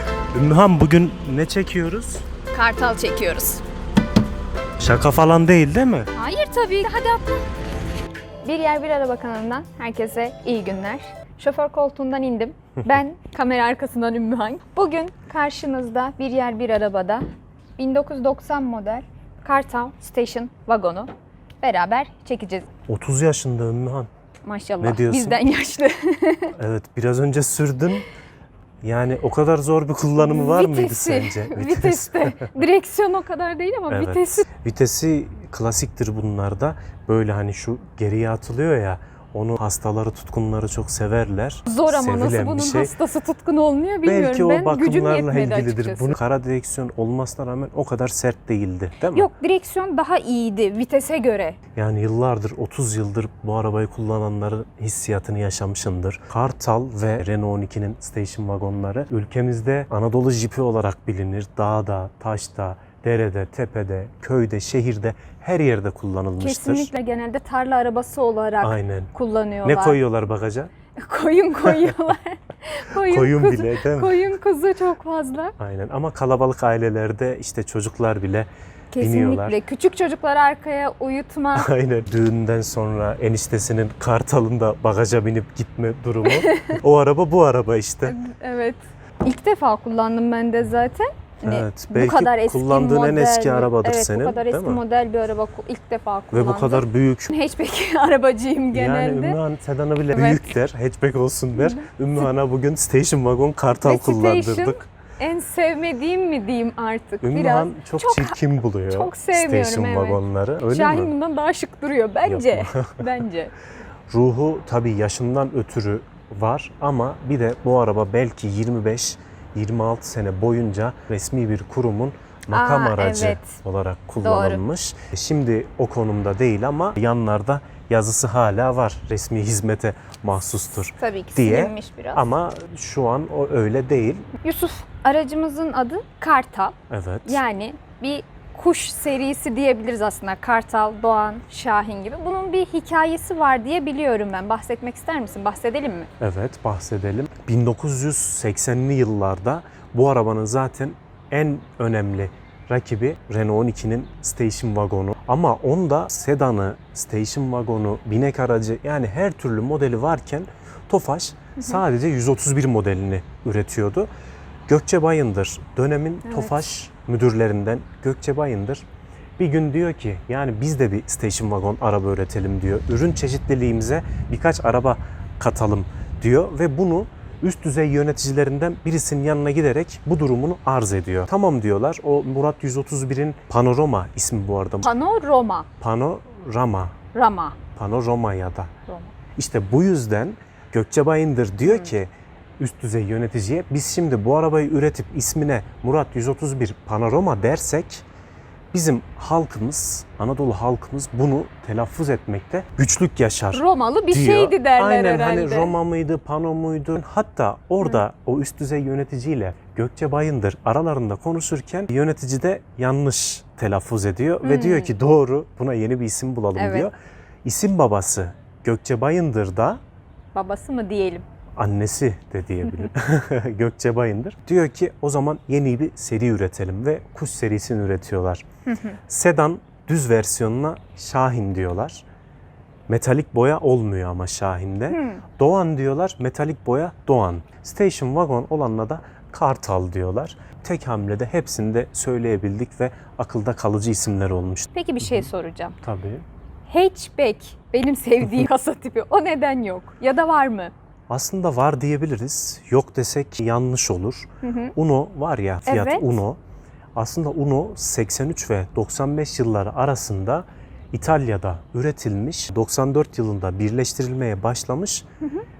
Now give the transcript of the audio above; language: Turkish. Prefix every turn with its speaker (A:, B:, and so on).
A: Ümmühan bugün ne çekiyoruz?
B: Kartal çekiyoruz.
A: Şaka falan değil değil mi?
B: Hayır tabii. Hadi atla. Bir Yer Bir Araba kanalından herkese iyi günler. Şoför koltuğundan indim. Ben kamera arkasından Ümmühan. Bugün karşınızda Bir Yer Bir Arabada 1990 model Kartal Station vagonu beraber çekeceğiz.
A: 30 yaşında Ümmühan.
B: Maşallah.
A: Ne diyorsun?
B: Bizden yaşlı.
A: Evet biraz önce sürdün. Yani o kadar zor bir kullanımı var mıydı
B: Vitesi,
A: sence?
B: Viteste. Direksiyon o kadar değil ama
A: Evet.
B: vitesi
A: Vitesi klasiktir bunlarda. Böyle hani şu geriye atılıyor ya. Onu hastaları, tutkunları çok severler.
B: zor ama nasıl
A: Sevilen bir
B: bunun
A: şey.
B: hastası tutkun olmuyor bilmiyorum.
A: Belki
B: ben
A: bakımlarla ilgilidir.
B: açıkçası.
A: Bunu kara direksiyon olmasına rağmen o kadar sert değildi, değil mi?
B: Yok direksiyon daha iyiydi vitese göre.
A: Yani yıllardır, 30 yıldır bu arabayı kullananların hissiyatını yaşamışımdır. Kartal ve Renault 12'nin station vagonları ülkemizde Anadolu jipi olarak bilinir. Dağda, taşta, derede, tepede, köyde, şehirde her yerde kullanılmıştır.
B: Kesinlikle genelde tarla arabası olarak
A: Aynen.
B: kullanıyorlar.
A: Ne koyuyorlar bagaja?
B: Koyun koyuyorlar. koyun,
A: Koyun
B: kuzu,
A: bile değil mi?
B: Koyun kuzu çok fazla.
A: Aynen ama kalabalık ailelerde işte çocuklar bile biniyorlar.
B: Kesinlikle. Küçük çocukları arkaya uyutma.
A: Aynen. Düğünden sonra eniştesinin kartalında bagaja binip gitme durumu. o araba bu araba işte.
B: evet. İlk defa kullandım ben de zaten. Hani
A: Evet,
B: bu kadar eski
A: kullandığın en
B: model
A: eski
B: bir-
A: arabadır
B: evet,
A: senin,
B: bu kadar eski
A: mi?
B: model bir araba ilk defa kullandım.
A: Ve bu kadar büyük.
B: Hatchback arabacıyım genelde.
A: Yani Ümmühan sedanı bile
B: Evet.
A: büyük der, hatchback olsun der. Ümmühan'a bugün station wagon kartal
B: Ve station
A: kullandırdık.
B: En sevmediğim mi diyeyim artık.
A: Ümmühan
B: Biraz
A: çok,
B: çok-
A: çirkin buluyor
B: çok sevmiyorum,
A: station
B: evet.
A: wagonları. Öyle
B: Şahin
A: mi?
B: bundan daha şık duruyor bence. bence.
A: Ruhu tabii yaşından ötürü var ama bir de bu araba belki 25-26 sene boyunca resmi bir kurumun makam
B: Aa,
A: aracı
B: evet.
A: olarak kullanılmış. Şimdi o konumda değil ama yanlarda yazısı hala var. Resmi hizmete mahsustur
B: Tabii ki
A: diye.
B: biraz.
A: Ama şu an o öyle değil.
B: Yusuf aracımızın adı Kartal.
A: Evet.
B: Yani bir kuş serisi diyebiliriz aslında. Kartal, Doğan, Şahin gibi. Bunun bir hikayesi var diye biliyorum ben. Bahsetmek ister misin? Bahsedelim mi?
A: Evet bahsedelim. 1980'li yıllarda bu arabanın zaten en önemli rakibi Renault 12'nin station wagonu. Ama onda sedanı, station wagonu, binek aracı yani her türlü modeli varken Tofaş sadece 131 modelini üretiyordu. Gökçe Bayındır dönemin
B: Evet.
A: Tofaş müdürlerinden Gökçe Bayındır bir gün diyor ki yani biz de bir station wagon araba üretelim diyor. Ürün çeşitliliğimize birkaç araba katalım diyor ve bunu üst düzey yöneticilerinden birisinin yanına giderek bu durumunu arz ediyor. Tamam diyorlar. O Murat 131'in Panorama ismi bu arada.
B: Panorama.
A: Panorama.
B: Rama.
A: Panorama ya da.
B: Roma.
A: İşte bu yüzden Gökçe Bayındır diyor ki üst düzey yöneticiye biz şimdi bu arabayı üretip ismine Murat 131 Panorama dersek bizim halkımız, Anadolu halkımız bunu telaffuz etmekte güçlük yaşar.
B: Romalı bir
A: diyor.
B: şeydi derler
A: Aynen
B: herhalde.
A: hani Roma mıydı, Pano muydu? Hatta orada o üst düzey yöneticiyle Gökçe Bayındır aralarında konuşurken yönetici de yanlış telaffuz ediyor ve
B: Hmm.
A: diyor ki doğru buna yeni bir isim bulalım
B: Evet.
A: diyor. İsim babası Gökçe Bayındır da
B: Babası mı diyelim?
A: Annesi de diyebilirim. Gökçe Bayındır. Diyor ki o zaman yeni bir seri üretelim ve kuş serisini üretiyorlar. Sedan düz versiyonuna Şahin diyorlar. Metalik boya olmuyor ama Şahin'de.
B: Hmm.
A: Doğan diyorlar, metalik boya Doğan. Station wagon olanla da Kartal diyorlar. Tek hamlede hepsini de söyleyebildik ve akılda kalıcı isimler olmuş.
B: Peki bir şey soracağım.
A: Tabii.
B: Hatchback benim sevdiğim kasa tipi. O neden yok? Ya da var mı?
A: Aslında var diyebiliriz. Yok desek yanlış olur. Uno var ya Fiat
B: Evet.
A: Uno. Aslında Uno 83 ve 95 yılları arasında İtalya'da üretilmiş. 94 yılında birleştirilmeye başlamış.